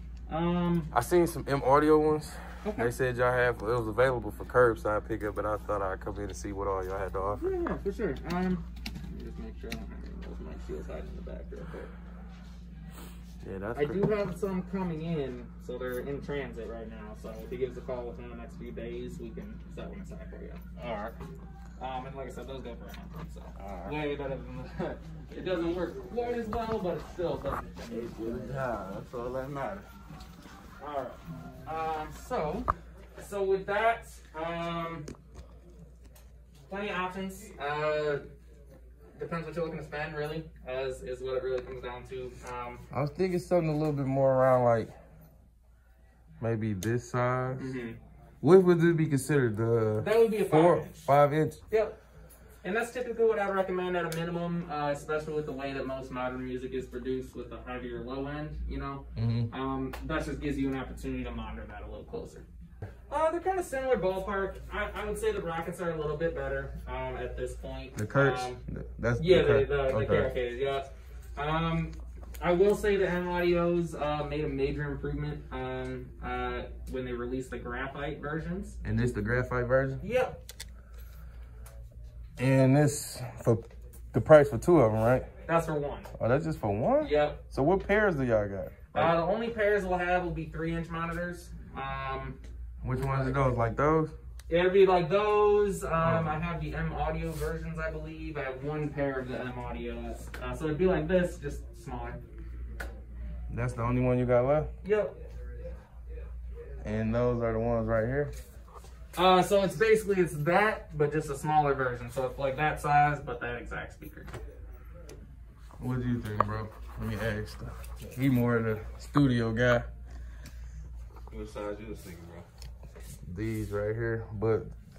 Um, I seen some M Audio ones. Okay. They said y'all have it was available for curbside pickup, but I thought I'd come in and see what all y'all had to offer. yeah, yeah, for sure. Um, let me just make sure I don't have any of those mic shields hiding in the back real quick. Yeah, that's I do have some coming in, so they're in transit right now. So if he gives a call within the next few days, we can set one aside for you. all right. Um, and like I said, those go for a hundred. So way better than the, it doesn't work quite as well, but it still doesn't. Yeah, that's all that matters. All right. Um, so, so with that, um, plenty of options. Uh, depends what you're looking to spend, really, as is what it really comes down to. Um, I was thinking something a little bit more around like maybe this size. mhm. What would it be considered? The That would be a five four, inch. five inch. Yep. And that's typically what I recommend at a minimum, uh, especially with the way that most modern music is produced with the heavier low end, you know. Mhm. Um, that just gives you an opportunity to monitor that a little closer. Uh, they're kind of similar ballpark. I, I would say the brackets are a little bit better um, at this point. The Kurtz. Um, That's yeah, the, the, the okay. KRKs, yeah. Um, I will say the M Audios uh, made a major improvement um, uh, when they released the graphite versions. And this the graphite version. Yep. And this for the price for two of them, right? That's for one. Oh, that's just for one. Yep. So what pairs do y'all got? Uh, the only pairs we'll have will be three inch monitors. Um, Which ones are those? Like those? it'll be like those. Um, I have the M Audio versions, I believe. I have one pair of the M Audios. Uh, so it'd be like this, just smaller. That's the only one you got left. Yep. And those are the ones right here. Uh, so it's basically it's that, but just a smaller version. So it's like that size, but that exact speaker. What do you think, bro? Let me ask. He more of the studio guy. What size you was thinking, bro? These right here, but